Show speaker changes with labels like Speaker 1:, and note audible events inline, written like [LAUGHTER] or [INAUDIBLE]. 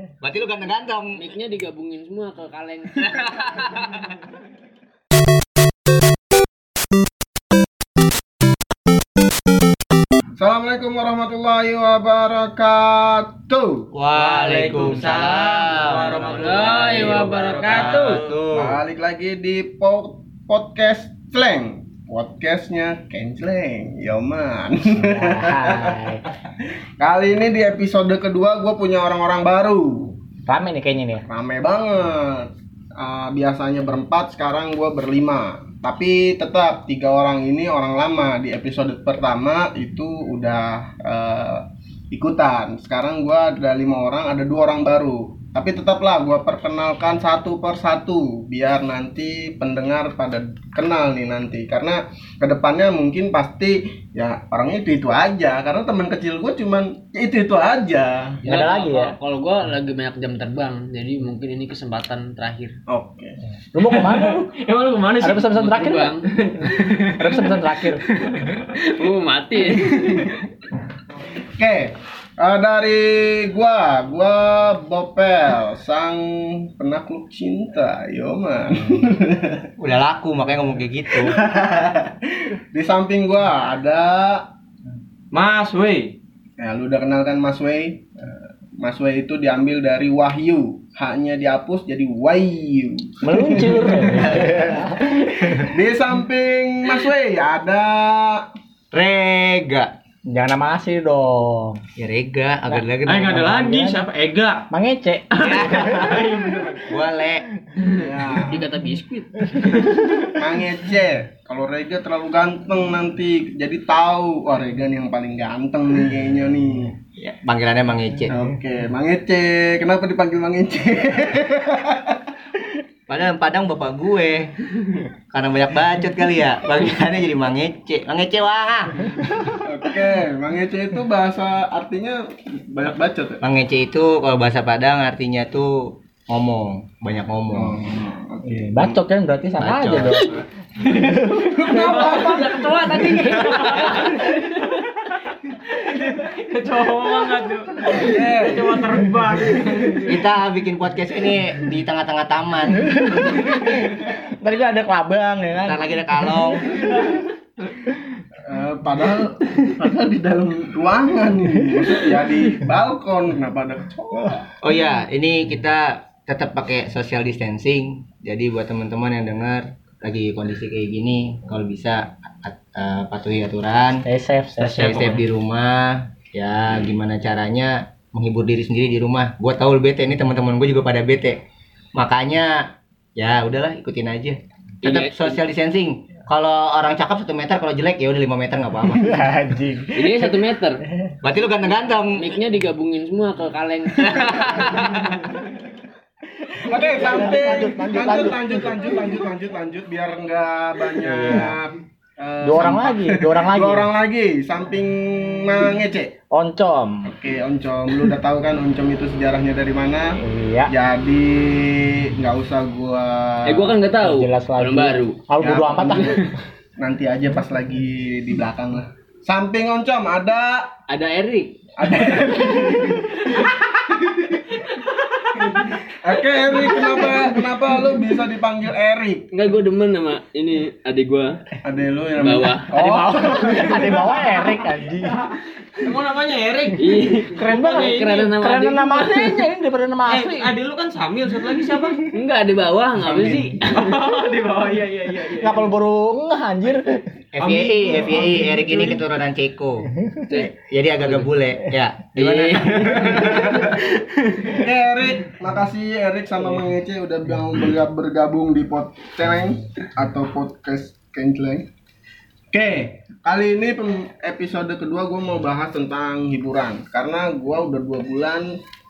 Speaker 1: berarti lu ganteng-ganteng
Speaker 2: Mic-nya digabungin semua ke kaleng.
Speaker 3: Assalamualaikum warahmatullahi wabarakatuh.
Speaker 2: Waalaikumsalam warahmatullahi wabarakatuh.
Speaker 3: Balik lagi di po- podcast Fleng. Podcastnya Kenceleng, Yoman.
Speaker 4: Hai.
Speaker 3: Kali ini di episode kedua gue punya orang-orang baru.
Speaker 4: Rame nih kayaknya nih.
Speaker 3: Rame banget. Ah, biasanya berempat, sekarang gue berlima. Tapi tetap tiga orang ini orang lama. Di episode pertama itu udah eh, ikutan. Sekarang gue ada lima orang, ada dua orang baru. Tapi tetaplah gue perkenalkan satu per satu biar nanti pendengar pada kenal nih nanti. Karena kedepannya mungkin pasti ya orang itu itu aja. Karena teman kecil gue cuman itu itu aja.
Speaker 4: Nggak ada lagi ya?
Speaker 2: Kalau gue lagi banyak jam terbang, jadi mungkin ini kesempatan terakhir.
Speaker 3: Oke.
Speaker 4: Lu mau kemana lu?
Speaker 2: Emang lu kemana
Speaker 4: Ada pesan-pesan terakhir nggak?
Speaker 2: Bang,
Speaker 4: Ada pesan-pesan terakhir.
Speaker 2: lu mati. ya?
Speaker 3: Oke, eh, dari gua, gua Bopel, sang penakluk cinta, yo man.
Speaker 1: udah laku makanya ngomong kayak gitu
Speaker 3: Di samping gua ada,
Speaker 5: Mas, woi.
Speaker 3: ya lu udah kenalkan Mas Wei. Eh, Mas Wei itu diambil dari Wahyu, haknya dihapus jadi Wahyu.
Speaker 4: Meluncur.
Speaker 3: Di samping Mas Wei ada,
Speaker 1: rega
Speaker 4: Jangan nama asli dong.
Speaker 1: ya rega agak ada lagi
Speaker 5: Eh, nggak ada lagi.
Speaker 4: ya.
Speaker 5: Siapa? Ega.
Speaker 4: Mang
Speaker 1: [LAUGHS]
Speaker 4: Ece.
Speaker 1: gua le
Speaker 3: ya,
Speaker 2: Dia kata biskuit.
Speaker 3: Mang Ece. Kalau Rega terlalu ganteng nanti, jadi tahu, wah Rega nih yang paling ganteng nih kayaknya nih.
Speaker 1: ya, panggilannya mang Ece
Speaker 3: Oke, Mang Ece, kenapa dipanggil Mang Ece?
Speaker 4: [LAUGHS]
Speaker 1: padahal padang bapak gue karena banyak bacot kali ya panggilannya jadi mang Ece mang Ece wang ah.
Speaker 3: Oke, Mang Ece itu bahasa artinya banyak bacot ya?
Speaker 1: mang Ece itu kalau bahasa padang artinya tuh ngomong banyak ngomong
Speaker 3: Oke.
Speaker 4: Bacot kan berarti Hmm. sama
Speaker 1: Bacot.
Speaker 4: aja dong.
Speaker 2: Ada kecoa tadi.
Speaker 5: Kecoa nggak tuh? Kecoa terbang.
Speaker 1: kita bikin podcast ini di tengah-tengah taman
Speaker 4: Tadi kan ada kelabang ya kan.
Speaker 1: ntar lagi ada kalong
Speaker 3: Eh, padahal padahal di dalam ruangan ini, ya di balkon kenapa ada kecoa?
Speaker 1: Oh ya, ini kita tetap pakai social distancing. Jadi buat teman-teman yang dengar lagi kondisi kayak gini, kalau bisa at- eh, patuhi aturan,
Speaker 4: Stay safe, stay
Speaker 1: stay
Speaker 4: safe.
Speaker 1: safe di rumah. Ya, gimana caranya menghibur diri sendiri di rumah. Gua tahu lu bete ini teman-teman gue juga pada bete. Makanya ya udahlah ikutin aja. Tetap
Speaker 2: Iya,
Speaker 1: social distancing. Kalau orang cakep satu meter, kalau jelek ya udah lima meter nggak apa-apa.
Speaker 4: Anjing.
Speaker 2: Jadi satu meter.
Speaker 1: Berarti lu ganteng-ganteng.
Speaker 2: Mic-nya digabungin semua ke kaleng.
Speaker 3: Oke, sampai
Speaker 4: Lanjut,
Speaker 3: lanjut
Speaker 4: lanjut,
Speaker 3: lanjut lanjut lanjut lanjut lanjut biar nggak banyak eh,
Speaker 4: Iya. Dua orang
Speaker 3: sampah.
Speaker 4: lagi, dua orang lagi.
Speaker 3: Dua orang lagi, samping Mang Ece.
Speaker 4: Oncom.
Speaker 3: Oke, Oncom, lu udah tahu kan Oncom itu sejarahnya dari mana?
Speaker 4: Iya.
Speaker 3: Jadi nggak usah gua.
Speaker 2: Eh gua kan nggak tahu.
Speaker 4: Jelas lagi.
Speaker 2: Orang baru.
Speaker 4: Kalau bodo amat ah.
Speaker 3: Nanti aja pas lagi di belakang lah. Samping oncom ada
Speaker 2: Ada Erik.
Speaker 3: ada. Oke Erik, kenapa kenapa lu bisa dipanggil Erik?
Speaker 2: Enggak gue demen sama ini adik
Speaker 5: [LAUGHS]
Speaker 2: gua.
Speaker 3: Ada lu yang
Speaker 2: Bawah.
Speaker 4: Ada
Speaker 3: Oh,
Speaker 4: bawah, ada bawah Erik anjing.
Speaker 5: Emang namanya Erik.
Speaker 2: Ih,
Speaker 4: Keren banget.
Speaker 2: Keren nama
Speaker 4: Keren
Speaker 2: adik.
Speaker 4: nama asli aja ini daripada nama
Speaker 5: Eh,
Speaker 4: asli.
Speaker 5: adik lu kan Samil, satu lagi siapa?
Speaker 2: Enggak ada bawah, enggak apa sih?
Speaker 5: Oh, di bawah. Iya, iya, iya. iya.
Speaker 4: Nggak perlu baru ngeh anjir.
Speaker 1: FYI, FYI, Erik ini keturunan Ceko. Jadi agak-agak bule. Ya, gimana?
Speaker 3: oke, Eh, Erik. Makasih Erik sama Mang Ece udah mau berga- bergabung di Podceleng atau podcast Kenceleng. Oke, kali ini pem- episode kedua gue mau bahas tentang hiburan karena gue udah dua bulan